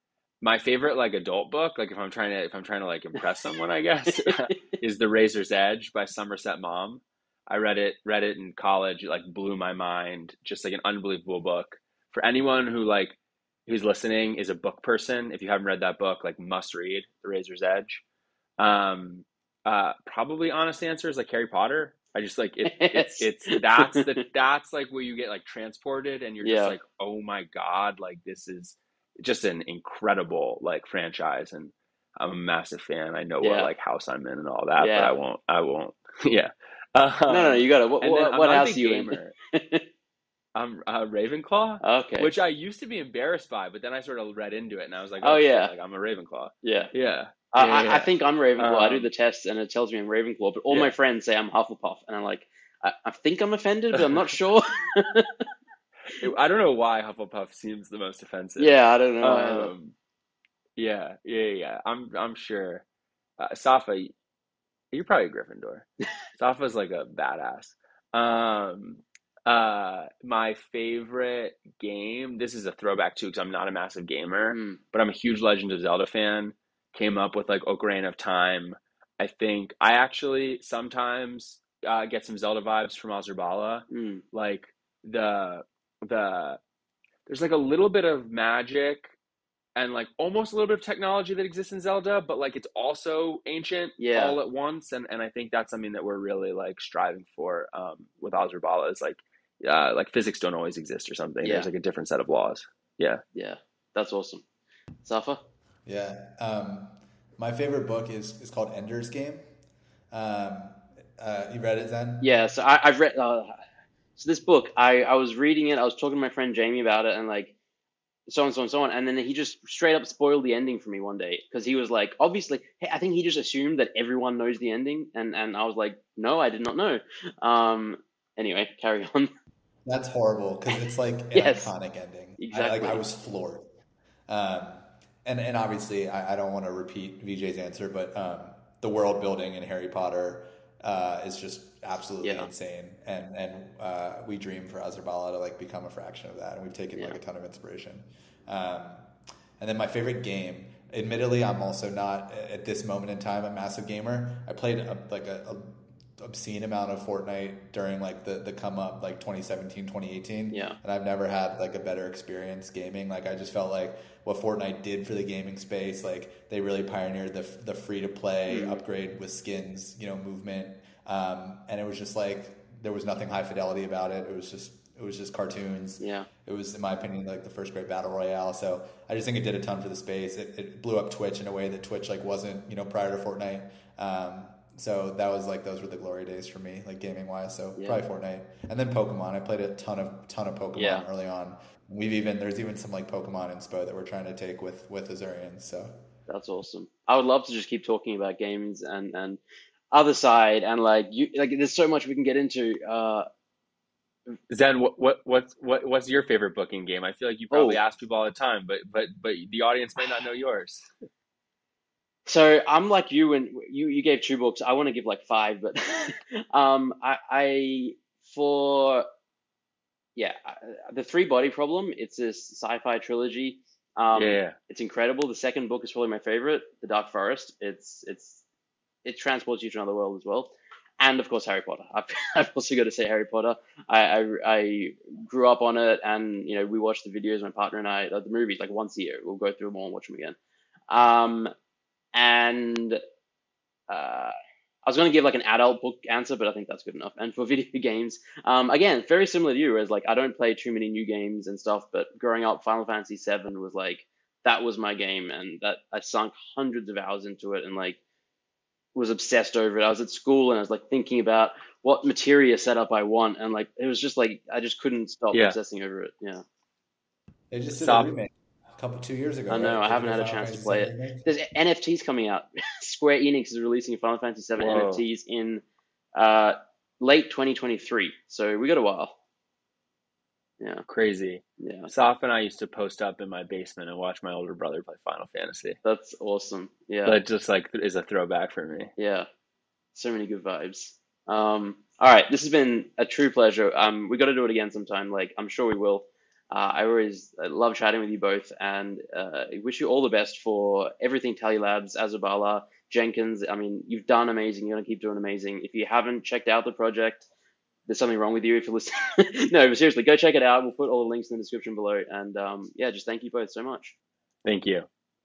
my favorite like adult book, like if I'm trying to if I'm trying to like impress someone, I guess, is The Razor's Edge by Somerset Maugham. I read it read it in college. It like blew my mind. Just like an unbelievable book. For anyone who like who's listening is a book person, if you haven't read that book, like must read The Razor's Edge. Um, uh, probably honest answer is like Harry Potter. I just like it, it's it's that's the that's like where you get like transported and you're Yeah. just like oh my god like this is just an incredible like franchise and I'm a massive fan. I know Yeah. what like house I'm in and all that, but I won't I won't yeah. Um, no, no, you got it. What, what, what house you in? I'm uh, Ravenclaw, Okay. which I used to be embarrassed by, but then I sort of read into it and I was like, Oh, shit, yeah. like I'm a Ravenclaw. yeah. Yeah, Yeah, I, yeah. I think I'm Ravenclaw. I do Um, the test and it tells me I'm Ravenclaw, but all my friends say I'm Hufflepuff, and I'm like, I, I think I'm offended, but I'm not sure. I don't know why Hufflepuff seems the most offensive. yeah, I don't know. Um, yeah, yeah, yeah. I'm, I'm sure. Uh, Safa, you're probably a Gryffindor. Safa's like a badass. Um, uh, my favorite game. This is a throwback too, because I'm not a massive gamer, Hmm. but I'm a huge Legend of Zelda fan. Came up with like Ocarina of Time. I think I actually sometimes uh, get some Zelda vibes from Azurbala Hmm. like the the there's like a little bit of magic and like almost a little bit of technology that exists in Zelda, but like it's also ancient Yeah. all at once. And and I think that's something that we're really like striving for um, with Azurbala is like uh, like physics don't always exist or something. Yeah. There's like a different set of laws. Yeah. Yeah, that's awesome. Safa? Yeah. Um, my favorite book is is called Ender's Game. Um, uh, you read it, then? Yeah, so I, I've read. Uh, so this book, I, I was reading it. I was talking to my friend Jamie about it, and like so and so and so on. And then he just straight up spoiled the ending for me one day because he was like, obviously, hey, I think he just assumed that everyone knows the ending, and and I was like, no, I did not know. Um. Anyway, carry on. That's horrible because it's like an Yes. iconic ending. I, Exactly. like I was floored. Um, and and obviously I, I don't want to repeat VJ's answer, but um, the world building in Harry Potter uh, is just absolutely Yeah. insane. And and uh, we dream for Azurbala to like become a fraction of that, and we've taken like a ton of inspiration. Um, and then my favorite game. Admittedly, I'm also not at this moment in time a massive gamer. I played a, like a, a obscene amount of Fortnite during like the, the come up like 2017 2018 Yeah. and I've never had like a better experience gaming. Like I just felt like what Fortnite did for the gaming space like they really pioneered the, the free to play Mhm. upgrade with skins you know movement. Um, and it was just like there was nothing high fidelity about it. It was just it was just cartoons. Yeah. it was in my opinion like the first great battle royale. So i just think it did a ton for the space. It, it blew up twitch in a way that twitch like wasn't you know prior to fortnite. Um, so that was like those were the glory days for me like gaming wise so Yeah. probably fortnite and then pokemon i played a ton of ton of pokemon Yeah. early on we've even there's even some like pokemon inspo that we're trying to take with with azurians so That's awesome. I would love to just keep talking about games and and other side and like you like there's so much we can get into. Uh, Zen, what, what what's what what's your favorite booking game? I feel like you probably Oh. ask people all the time, but but but the audience may not know yours. So I'm like you and you you gave two books. I want to give like five, but um I I for yeah the three body problem. It's this sci-fi trilogy. Um, yeah. It's incredible. The second book is probably my favorite, The Dark Forest. It's it's it transports you to another world as well, and of course Harry Potter. I've, I've also got to say Harry Potter. I, I I grew up on it, and you know we watch the videos. My partner and I, the movies, like once a year. We'll go through them all and watch them again. Um, and uh, I was going to give like an adult book answer, but I think that's good enough. And for video games, um, again, very similar to you, as like I don't play too many new games and stuff. But growing up, Final Fantasy VII was like that was my game, and that I sunk hundreds of hours into it, and like was obsessed over it. I was at school and I was like thinking about what materia setup I want, and like it was just like I just couldn't stop Yeah. obsessing over it. Yeah, they just did Stop. a remake a couple two years ago I know, right? I haven't had a chance to play it. remake. there's NFTs coming out. Square Enix is releasing Final Fantasy VII Whoa. NFTs in uh, late 2023, so we got a while. Yeah, Crazy. yeah, Soph and I used to post up in my basement and watch my older brother play Final Fantasy. that's awesome. Yeah, That just like is a throwback for me. Yeah, so many good vibes. Um, all right, this has been a true pleasure. Um, we got to do it again sometime. Like I'm sure we will. Uh, I always love chatting with you both, and uh, wish you all the best for everything Tally Labs, Azurbala, Jenkins. I mean, you've done amazing. You're gonna keep doing amazing. If you haven't checked out the project, there's something wrong with you if you're listening. no, but seriously, go check it out. We'll put all the links in the description below. And um, yeah, just thank you both so much. Thank you.